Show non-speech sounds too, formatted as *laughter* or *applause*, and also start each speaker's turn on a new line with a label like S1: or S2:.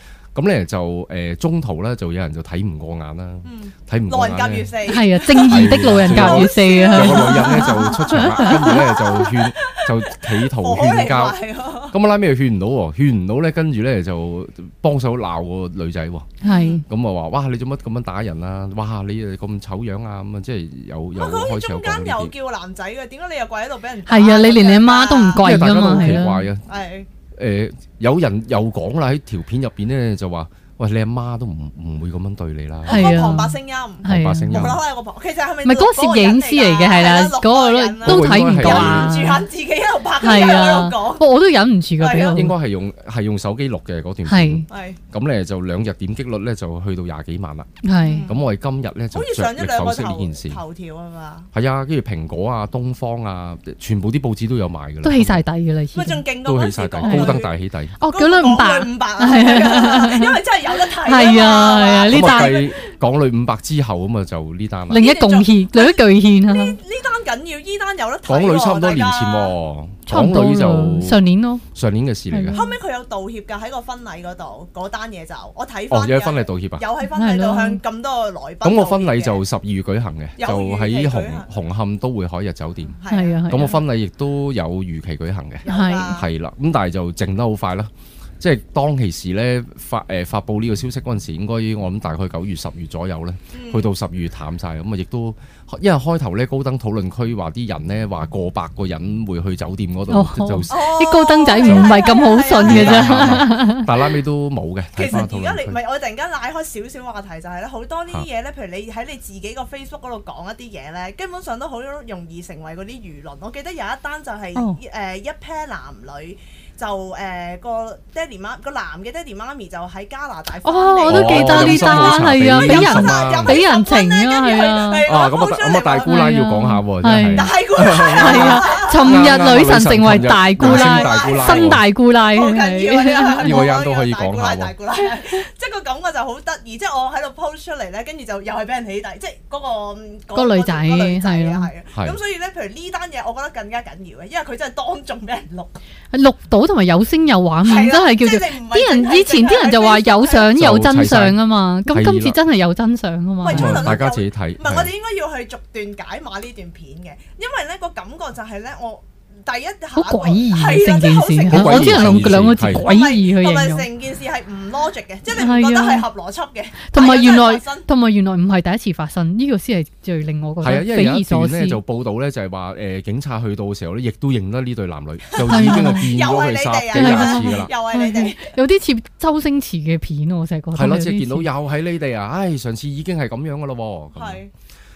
S1: 咁咧就誒、中途咧就有人就睇唔過眼啦，
S2: 嗯，
S1: 睇唔
S2: 老
S1: 過
S2: 人甲
S1: 眼
S2: 月
S1: 咧
S2: 四，
S3: 係啊，正義的老人甲乙四
S1: 有
S3: 啊，
S1: 個女人咧就出場啦，跟住咧就勸就企圖
S2: 火
S1: 勸
S2: 嚟
S1: 交。
S2: 賣咯，
S1: 咁我拉尾佢勸唔到喎，勸唔到咧，跟住咧就幫手鬧個女仔喎。
S3: 係
S1: 咁啊話：哇，你做乜咁樣打人啊？哇，你誒咁醜樣啊！咁啊，即係有有
S2: 哇佢好似
S1: 開始有
S2: 中
S1: 講呢
S2: 間又
S1: 啲。
S2: 叫男仔嘅，點解你又跪喺度俾人打？
S3: 係啊，你連你阿媽都唔
S1: 因
S3: 跪
S1: 為大家
S3: 噶
S1: 都
S3: 嘛，
S1: 好奇
S3: 係
S1: 怪
S3: 咯，
S1: 啊！
S2: 係
S1: 誒，有人又講啦，喺條片入邊咧就話：喂，你阿媽都唔唔會咁樣對你啦。
S3: 係啊
S2: 嗰個旁白聲音，
S3: 係
S1: 白聲
S2: 無
S1: 音
S3: 啊，
S2: 啦啦有個旁，其實係咪
S3: 唔係嗰個攝影師嚟嘅，係啦，嗰個
S2: 咧
S3: 咯都睇唔到啊
S2: 忍唔，住肯自己喺度拍，
S3: 係
S2: 喺
S3: 啊
S2: 度講，，
S3: 我我都忍唔住噶，俾我
S1: 應該係用係用手機錄嘅嗰段片。
S3: 係
S2: 係
S1: 咁咧就兩日點擊率咧就去到廿幾萬啦。
S3: 係
S1: 咁我哋今日咧就
S2: 嗯好似上
S1: 着
S2: 咗
S1: 力
S2: 兩
S1: 剖
S2: 個
S1: 析呢件事
S2: 頭。頭條啊嘛，
S1: 係啊，跟住蘋果啊、東方啊，全部啲報紙都有賣㗎啦。
S3: 都起晒底噶啦，已經
S2: 咪仲勁過
S1: 都
S2: 嗰
S1: 起
S2: 陣時
S1: 晒底，
S2: 講
S1: 高登大起底。
S3: 哦，九兩五百
S2: 港女五百啊，因為真係有得睇嘛
S3: 係啊係啊呢
S1: 咁啊
S3: 單
S1: 計港女五百之後咁啊就呢單啦。
S3: 另一貢獻，另一巨獻啊！
S2: 呢單緊要，呢單有得睇喎。
S1: 港女差唔多年前
S2: 大家，
S1: 喎，
S3: 差
S1: 港
S3: 唔多
S1: 女
S3: 啦，
S1: 就
S3: 上年咯，
S1: 上年嘅事嚟
S3: 係
S1: 嘅。
S2: 後尾佢有道歉㗎喺個婚禮嗰度，嗰單嘢就我睇翻。
S1: 哦，有婚禮道歉啊！
S2: 有喺婚禮度
S3: 係咯
S2: 向咁多個來賓道歉嘅。
S1: 咁我婚禮就十二月舉行嘅，
S2: 有
S1: 就
S2: 預期
S1: 喺
S2: 舉
S1: 紅
S2: 行
S1: 紅磡都會海逸酒店。
S2: à.
S3: 係啊，係啊
S1: 咁我婚禮亦都有如期舉行嘅，
S2: 係啊
S1: 係啦。咁但係就靜得好快啦。即係當其時咧發誒發佈呢個消息嗰陣時，應該我諗大概九月、十月左右咧。
S2: 嗯
S1: 去到十二月淡晒，咁啊亦都，因為開頭咧高登討論區話啲人咧話過百個人會去酒店嗰度
S3: 哦
S1: 就，就
S2: 嗯
S3: 啲高登仔唔
S2: 哦
S3: 係咁好信
S1: 但
S3: 嘅啫。
S1: 係但係拉尾都冇嘅。
S2: 其
S1: 睇
S2: 實
S1: 翻
S2: 而
S1: 討
S2: 家
S1: 論
S2: 你唔
S1: 區，
S2: 係我突然間拉開少少話題就係咧，好多呢啲嘢咧，譬如你喺你自己個 Facebook 嗰度講一啲嘢咧，基本上都好容易成為嗰啲輿論。我記得有一單就係
S3: 哦
S2: 誒一 pair 男女。就誒個爹哋媽個男嘅爹哋媽咪就喺加拿大翻
S3: 哦，我
S2: 嚟
S3: 都記得呢單係啊，
S1: 哦
S3: 俾
S1: 飲心
S3: 人
S1: 啊
S2: 飲
S3: 俾人情啊，係啊，
S1: 啊，咁啊，咁啊，大姑奶要講下喎，真
S2: 大
S1: 係。
S2: 姑
S3: 係啊，尋日女神成為大姑
S1: 新
S3: 奶，
S1: 大姑奶，
S3: 新大姑奶
S2: 好緊
S3: 係
S2: 要啊！
S1: 呢個音都可以講下喎
S2: 大姑奶，大姑奶 *laughs* 即係個感覺就好得意，即係我喺度 post 出嚟咧，跟住就又係俾人起底，即係嗰個嗯嗰
S3: 個女仔
S2: 嗰個女仔啊
S3: 係咯
S2: 係啊
S1: 係
S2: 咁所以咧，譬如呢單嘢，我覺得更加緊要嘅，因為佢真係當眾俾人錄，
S3: 錄到同埋有聲有畫
S2: 係
S3: 面，*laughs*
S2: 啦
S3: 真係叫
S2: 即
S3: 做
S2: 係你唔係
S3: 啲人
S2: 淨係
S3: 以前啲人就話有相有真相啊嘛，
S1: 係
S3: 咁
S1: 啦
S3: 今次真係有真相啊嘛
S2: 喂，
S1: 咁啊大家自己睇。
S2: 唔係，我哋應該要去逐段解碼呢段片嘅，因為咧個感覺就係咧，我第一下
S3: 好詭異啊
S2: 係啦
S3: 成
S2: 真係好
S3: 件
S1: 好，
S3: 事
S2: 成
S1: 詭異
S3: 我只能
S1: 成
S3: 用
S1: 件事
S3: 兩個字
S1: 係
S3: 詭異去
S2: 同
S3: 形
S2: 埋
S3: 容，
S2: 成件事係唔 logic 嘅，即係你唔覺得係合邏輯嘅，
S3: 同埋原
S2: 但係
S3: 來
S2: 真係發生
S3: 同埋原來唔係第一次發生，呢個先係最令我覺
S1: 係啊，
S3: 得
S1: 因為
S3: 匪
S1: 有一
S3: 夷所
S1: 段
S3: 思
S1: 咧。就報道咧，就係話誒警察去到嘅時候咧，亦都認得呢對
S2: *laughs*
S1: 男女，就已經係見咗佢三幾廿次噶啦。
S2: 啊又係你哋。
S3: *laughs* 有啲似周星馳嘅片喎，我成日覺得
S1: 係咯，
S3: 有啲
S1: 即係見到
S2: *laughs*
S3: 似
S1: 又喺呢地啊！唉，上次已經係咁樣噶咯
S3: 嗯
S1: 喎。
S2: 係，
S1: 咁